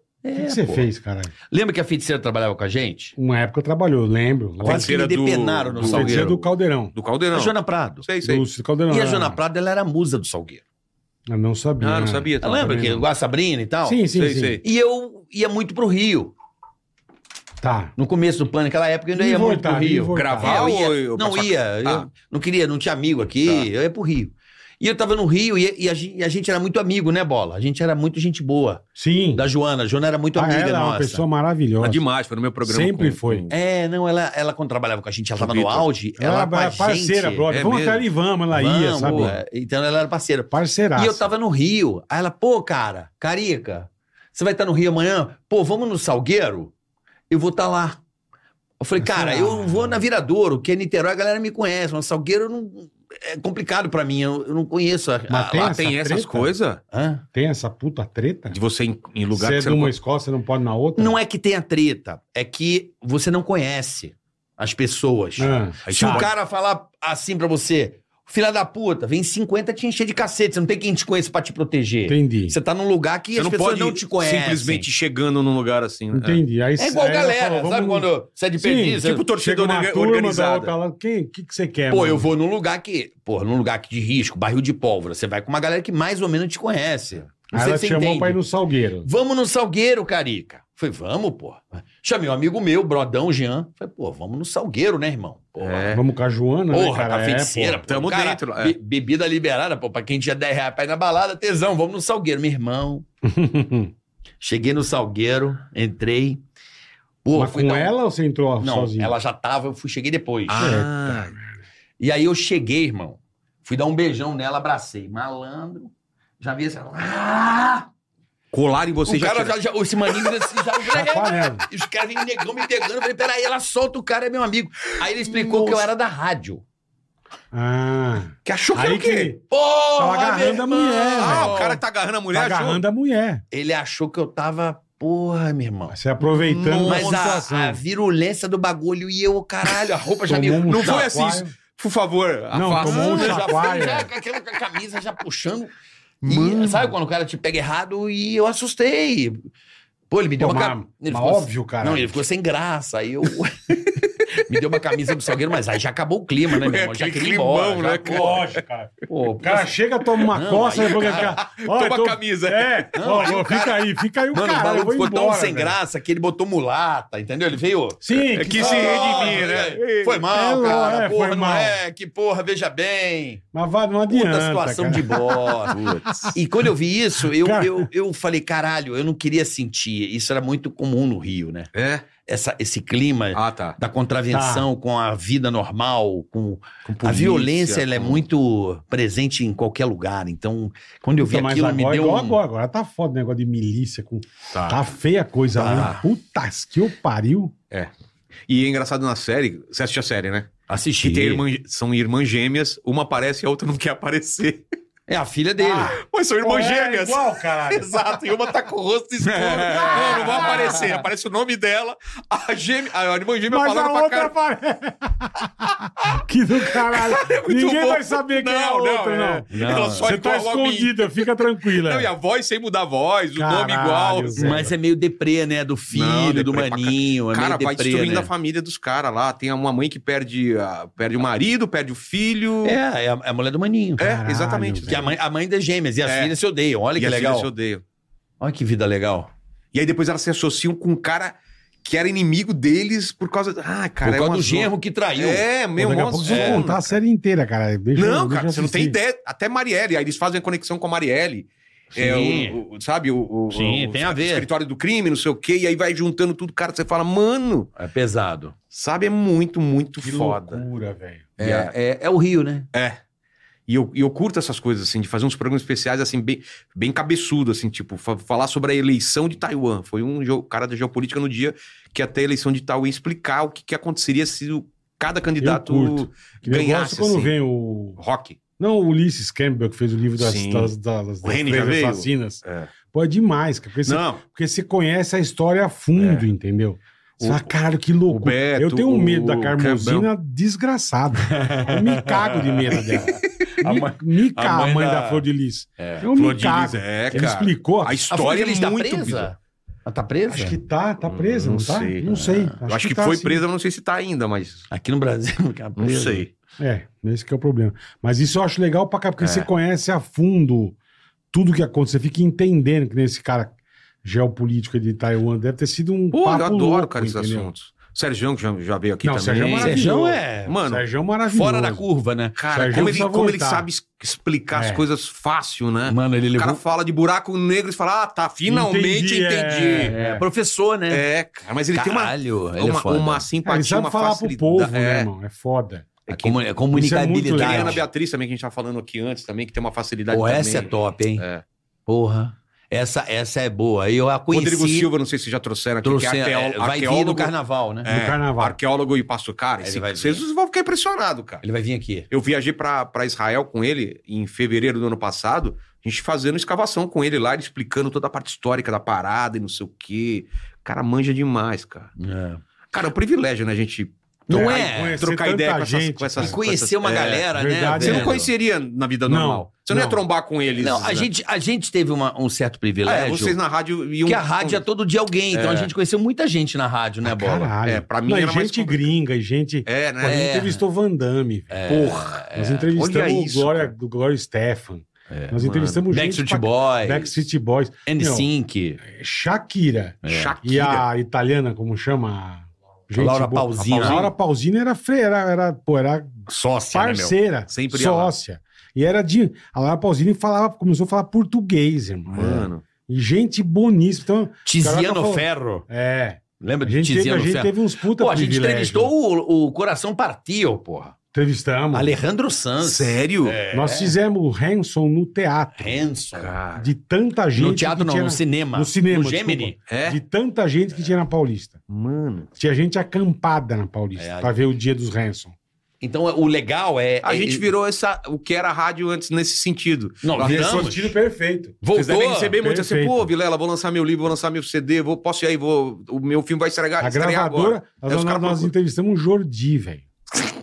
É, O que que você pô. fez, caralho? Lembra que a feiticeira trabalhava com a gente? Uma época trabalhou, lembro. Lá Quase que me feiticeira do- depenaram no do- Você tinha Salgueiro. do Caldeirão. Do Caldeirão. A Joana Prado. Sei, sei. Do Ciro Caldeirão. E a né? Joana Prado, ela era a musa do Salgueiro. Eu não sabia. Ah, né? não sabia. Ela tá. lembra também que não. a Sabrina e tal? Sim, sim, Sei, sim. sei. E eu ia muito pro Rio. Tá. No começo do pânico, naquela época, eu ainda E ia voltar, muito pro e Rio. voltar. É, eu Gravar ia- ou eu não passar- ia, eu Tá. não queria, não tinha amigo aqui, Tá. eu ia pro Rio. E eu tava no Rio e, e a, gen- e a gente, era muito amigo, né, Bola? A gente era muito gente boa. Sim. Da Joana, a Joana era muito Ah, amiga ela é uma nossa. pessoa Ah, maravilhosa. um demais, foi no meu programa. Sempre foi. É, não, ela, ela quando trabalhava com a gente, ela Com o tava no Vitor. auge, ela, Ela era era parceira, gente. brother. É vamos mesmo? até ali, vamos. Ela ia, Vamos, sabe? é. Então ela era parceira. Parceiraça. E eu tava no Rio. Aí ela, pô, cara, Carica, você vai estar no Rio amanhã? Pô, vamos no Salgueiro? Eu vou estar lá. Eu falei, cara, né?" eu vou na Viradouro, que é Niterói, a galera me conhece, mas Salgueiro eu não- é complicado pra mim, eu, eu não conheço. A, Mas a- tem lá- Ah, tem Essa essas treta? coisas? Hã? Tem essa puta treta? De você em, em lugar Você é que de você não uma pode... escola, você não pode na outra? Não é que tenha treta, é que você não conhece as pessoas. Ah, Aí Se você o pode- cara falar assim pra você, filha da puta, vem 50 te encher de cacete, você não tem quem te conheça pra te proteger. entendi. Você tá num lugar que Você as não pessoas pode não te conhecem. simplesmente chegando num lugar assim. né? Entendi. Aí, É igual aí ela galera, falou, sabe vamos- quando você é de Sim, perdiz? tipo você- torcida Chega uma orga- turma, organizada. da outra, ela, quem, que que você quer, Pô, mano? eu vou num lugar que. Pô, num lugar que de risco, barril de pólvora. Você vai com uma galera que mais ou menos te conhece. Aí Não sei ela um se você chamou entende. pra ir no Salgueiro. Vamos no Salgueiro, Carica. Falei, Falei, vamos, pô. Chamei um amigo meu, Brodão Jean. Falei, pô, vamos no Salgueiro, né, irmão? Porra, É. Vamos com a Joana, né, Porra, tá cara? É, cafeiceira, pô. pô. Tamo Cara, dentro, é. be- bebida liberada, pô. Pra quem tinha 10 reais pra ir na balada, tesão, vamos no salgueiro, meu irmão. Cheguei no salgueiro, entrei. Pô, Mas fui com dar um- ela ou você entrou Não, sozinho? ela já tava, eu fui, cheguei depois. É, Ah, E aí eu cheguei, irmão. Fui dar um beijão nela, abracei. Malandro. Já vi assim. Ah! colar em O você já, cara tira- já, já, esse maninho assim, já. Chacoalhando. E os caras vêm negão me pegando. Eu falei, peraí, ela solta o cara, é meu amigo. Aí ele explicou que eu era da rádio. Ah, Que achou que era aí o quê? que Porra! Tava agarrando meu a mulher, irmão! Ah, o cara tá agarrando a mulher, tá achou? agarrando a mulher. Ele achou que eu tava. Porra, meu irmão. Você aproveitando Mas da situação. a, a virulência do bagulho e eu, caralho, a roupa já me. Tomou um Não foi chacoalho. assim, Por favor, Não, afasta. tomou um já chacoalho. fui, já com aquela com a camisa já puxando. E Mano. sabe quando o cara te pega errado e eu assustei. Pô, ele me deu Pô, uma mas- camisa. mas óbvio, cara. Não, ele ficou sem graça. Aí eu. me deu uma camisa do Salgueiro, mas aí já acabou o clima, É, né, meu irmão? Já Aquele queria ir embora. climão, já, né, pô, Lógico, cara. pô, O cara chega, toma uma Não, coça, aí, depois cara, cara, Toma ó, tô- a camisa. É, ó, aí ó, o fica aí, fica aí o Mano, o cara, eu maluco vou ficou tão embora, sem velho. graça que ele botou mulata, entendeu? Ele veio. Sim, É que se redimir, né? Foi mal, É, cara. é, porra, foi não mal. é? Que porra, veja bem. Mas vai, não Puta adianta, situação cara. de bosta. Putz. E quando eu vi isso, eu, Cara. eu, eu falei, caralho, eu não queria sentir. Isso era muito comum no Rio, né? É? Essa, esse clima Ah, tá. da contravenção com a vida normal, com Com a violência, ela é com- muito presente em qualquer lugar. Então, quando eu vi Puta, mas aquilo, agora, é me deu igual um... agora, agora tá foda o negócio de milícia. Com... Tá. Tá feia a coisa Tá. lá. Putas que eu pariu. E é engraçado na série, você assiste a série, né? Assisti. Que tem irmã, são irmãs gêmeas, uma aparece e a outra não quer aparecer. É a filha dele. Mas são irmãs É, gêmeas. igual, caralho. Exato, e uma tá com o rosto escuro. não, não vai aparecer. Aparece o nome dela, a gêmea, a irmã gêmea Mas a falando pra outra cara. é aparece. que do caralho. muito Ninguém bom. vai saber quem é a Não, não, outra, é. não. Não. Ela só é Você tá igual a mim. escondida, fica tranquila. Não, É. e a voz sem mudar a voz, o nome Caralho, igual. Zé. Mas é meio deprê, né? Do filho, Não, do deprê pra maninho. É Cara, meio vai deprê, destruindo né? a família dos caras lá. Tem uma mãe que perde, a- perde o marido, perde o filho. É, é a, é a mulher do maninho. É, Caralho, exatamente. velho. Que a mãe, a mãe das gêmeas e as É. filhas se odeiam. Olha E que as filhas legal. se odeiam. Olha que vida legal. E aí depois elas se associam com um cara que era inimigo deles por causa. Ah, cara, Por é causa uma do zona. genro que traiu. É, Pô, meu Daqui a irmão. pouco vocês vão contar a série inteira, cara. Deixa, Não, deixa cara, eu você não tem assistir. ideia. Até Marielle. Aí eles fazem a conexão com a Marielle. É, Sim. o, o- sabe, o, o- Sim, o- tem a ver. escritório do crime, não sei o quê. E aí vai juntando tudo, cara. Você fala, mano, É pesado. sabe, é muito, muito Que foda. loucura, velho. É, é, é o Rio, né? E eu, e eu curto essas coisas, assim, de fazer uns programas especiais, assim, bem, bem cabeçudo, assim, tipo, fa- falar sobre a eleição de Taiwan. Foi um geo- cara da geopolítica no dia que até a eleição de Taiwan explicar o que, que aconteceria se o- cada candidato curto. eu gosto ganhasse, quando assim. vem o... Rock. Não, o Ulisses Campbell, que fez o livro das, Sim. das, das, das O Reni três já veio? assassinas. É. Pô, é demais, cara. Porque, você, Não, porque você conhece a história a fundo, entendeu? Você É. O- fala, caralho, que o louco. Beto, Eu tenho um o medo da Campbell. Carmozina desgraçado. Eu me cago de medo dela. A Me, mãe- me a cago, a mãe mãe da- da Flor de Lis. É. Eu me cago. é, Ele cara. explicou. A A história Florida é tá está muito presa? bizarra. Ela tá presa? Acho que tá, tá presa, não, Hum, Não tá? sei, é. não sei. Eu acho, que, tá, foi assim. sim. presa, eu não sei se tá ainda, mas Aqui no Brasil não tá não presa. sei. É, esse que é o problema. Mas isso eu acho legal pra cá, porque É. você conhece a fundo tudo que acontece. Você fica entendendo que nesse cara geopolítico de Taiwan deve ter sido um Pô, eu papo adoro, louco, cara, esses entendeu? assuntos. Sérgio já, já veio aqui Não, também. Sérgio é maravilhoso. Serjão é Mano, Sérgio é maravilhoso. fora da curva, né? Cara, Sérgio como ele, precisa como ele voltar. sabe es- explicar É. as coisas fácil, né? Mano, ele o cara levou... fala de buraco negro e fala, ah, tá, finalmente Entendi, entendi. é. É professor, né? É, cara, mas ele Caralho, ele tem é uma, uma, foda. uma É, ele simpatia, sabe uma falar pro facilidade. povo, né, é. irmão? É foda. A comu- a comunicabilidade. muito Tem a legal. Ana Beatriz também, que a gente tava falando aqui antes também, que tem uma facilidade Pô, também. essa é top, hein? É. Porra. Essa, essa é boa. Eu a conheci. Rodrigo Silva, não sei se já trouxeram aqui, trouxe, que é arqueó- é, vai vir no arqueólogo, carnaval, né? No É. carnaval. arqueólogo e passo cara. Ele esse- vai vir. Vocês vão ficar impressionados, cara. Ele vai vir aqui. Eu viajei pra pra Israel com ele em fevereiro do ano passado, a gente fazendo escavação com ele lá, ele explicando toda a parte histórica da parada e não sei o quê. O cara manja demais, cara. Cara, é um privilégio, né, a gente Não trocar- é? Conhecer trocar tanta ideia com essas, gente, com essas E conhecer com uma essas- é. galera, verdade, né? Você velho? não conheceria na vida Não, normal. Você não, não. ia trombar com eles. Não, a né? gente, a gente teve uma- um certo Ah, privilégio. é, vocês na rádio iam. Que a rádio é todo dia alguém, então É. a gente conheceu muita gente na rádio, Ah, né, Bola? Caralho. É, pra mim Não, e era mais gente complicado. gringa, e gente... É, Pô, a né? É. gente entrevistou Van Damme, velho. Porra. Nós entrevistamos Olha o isso, Glória, cara. É, do Glória Stefan. Nós entrevistamos Backstreet pra- Boys. Backstreet Boys. É, NSYNC. Shakira. É. E Shakira. a italiana, como chama? Laura boa. Pausini. A Laura Pausini era freira, era, pô, era Sócia, né, parceira, Sempre ia lá. sócia. E era de. A Laura Pausini falava, começou a falar português, irmão. Mano. E gente boníssima. Então, meu? Tiziano Caraca, falou- Ferro. é. Lembra A de gente, teve, a Tiziano gente Ferro? teve uns puta Pô, a gente privilégio. entrevistou o, o Coração Partiu, porra. Entrevistamos. Alejandro Sanz. Sério? É. Nós fizemos o Hanson no teatro. Hanson. Cara. De tanta gente. No que teatro não, tinha no na- cinema. No cinema. No Gemini. desculpa. É? De tanta gente que tinha na Paulista. Mano. Tinha gente acampada na Paulista É, a- pra ver o dia dos Hanson. Então o legal é... A é- gente virou essa, o que era a rádio antes nesse sentido. Não, Nós viramos. recebemos- Sentido perfeito. Vocês devem Voltou. receber muito assim, Perfeito. pô, Vilela, vou lançar meu livro, vou lançar meu CD, vou, posso ir aí, vou, o meu filme vai estrear, A estrear agora. gravadora, Tá, Aí nós, os nós, caras procuram. entrevistamos o Jordi, velho.